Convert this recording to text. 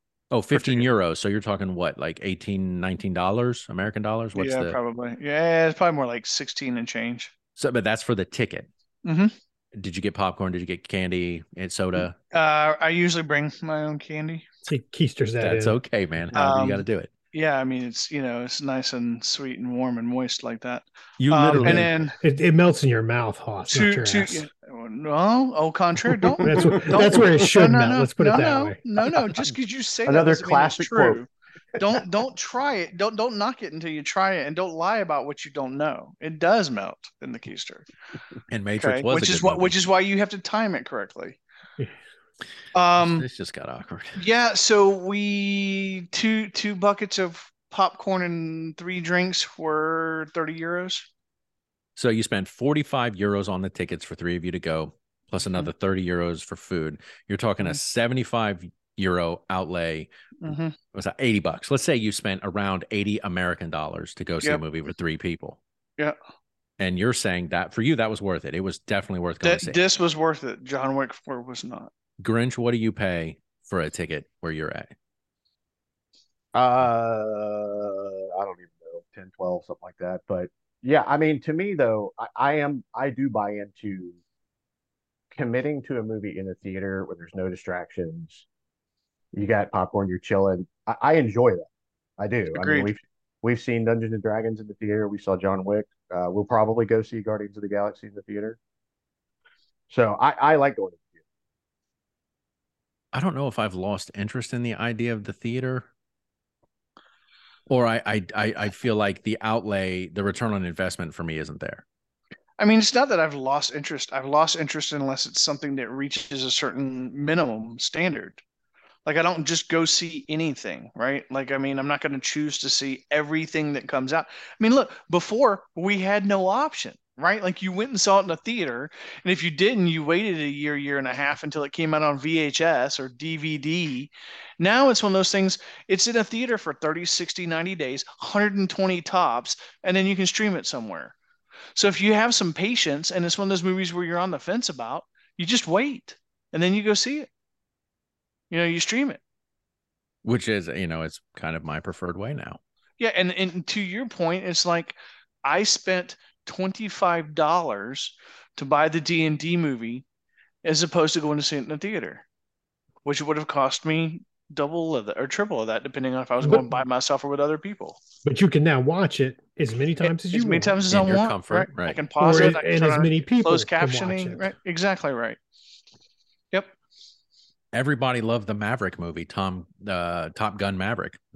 Oh, 15 ticket. euros. So you're talking what, like 18, 19 dollars, American dollars? What's yeah, the probably. Yeah, it's probably more like 16 and change. so but that's for the ticket. Mhm. Did you get popcorn? Did you get candy and soda? Uh, I usually bring my own candy. He keisters that that's in. okay, man. However you Um, gotta do it. Yeah, I mean it's you know it's nice and sweet and warm and moist like that. You Um, literally and then It, it melts in your mouth, Hoss. not two your two. ass. yeah, Oh, no, au contraire, don't That's what, Don't- that's where it should no, melt. no, Let's put no, it that no, way. No, no, just because you say that Another doesn't mean it's classic true. quote. Don't don't try it. Don't don't knock it until you try it, and don't lie about what you don't know. It does melt in the keister. and Matrix Okay, was which a is good what movie. which is why you have to time it correctly. Yeah. Um, this just got awkward. yeah. So we two two buckets of popcorn and three drinks were thirty euros. So you spent 45 euros on the tickets for three of you to go, plus Mm-hmm. another 30 euros for food. You're talking a Mhm. 75 euro outlay Mm-hmm. was that 80 bucks let's say you spent around 80 american dollars to go see a Yep. movie with three people Yeah. and you're saying that for you that was worth it it was definitely worth going That to see this was worth it. John Wick Four was not. grinch what do you pay for a ticket where you're at Uh, I don't even know, 10, 12, something like that. But yeah, I mean, to me though, I, I am I do buy into committing to a movie in a theater where there's no distractions. You got popcorn, you're chilling. I, I enjoy that. I do. I Agreed. mean, we've we've seen Dungeons and Dragons in the theater. We saw John Wick. Uh, we'll probably go see Guardians of the Galaxy in the theater. So I, I like going to the I don't know if I've lost interest in the idea of the theater, or I I I, I feel like the outlay, the return on investment for me isn't there. I mean, it's not that I've lost interest. I've lost interest unless it's something that reaches a certain minimum standard. Like I don't just go see anything, right? Like I mean, I'm not going to choose to see everything that comes out. I mean, look, before we had no option, right? Like you went and saw it in a theater, and if you didn't, you waited a year, year and a half until it came out on VHS or DVD. Now it's one of those things, it's in a theater for 30, 60, 90 days, 120 tops, and then you can stream it somewhere. So if you have some patience and it's one of those movies where you're on the fence about, you just wait and then you go see it. You know, you stream it. Which is, you know, it's kind of my preferred way now. Yeah, and, and to your point, it's like I spent twenty-five dollars to buy the D and D movie as opposed to going to see it in the theater, which would have cost me double of that or triple of that, depending on if I was But- going by myself or with other people. But you can now watch it as many times as you as many want, times as In I your want, comfort, right? I right. can or pause it. a- I can and turn as on many people closed can watch captioning, it. right? Exactly right. Everybody loved the Maverick movie, Tom uh, Top Gun Maverick.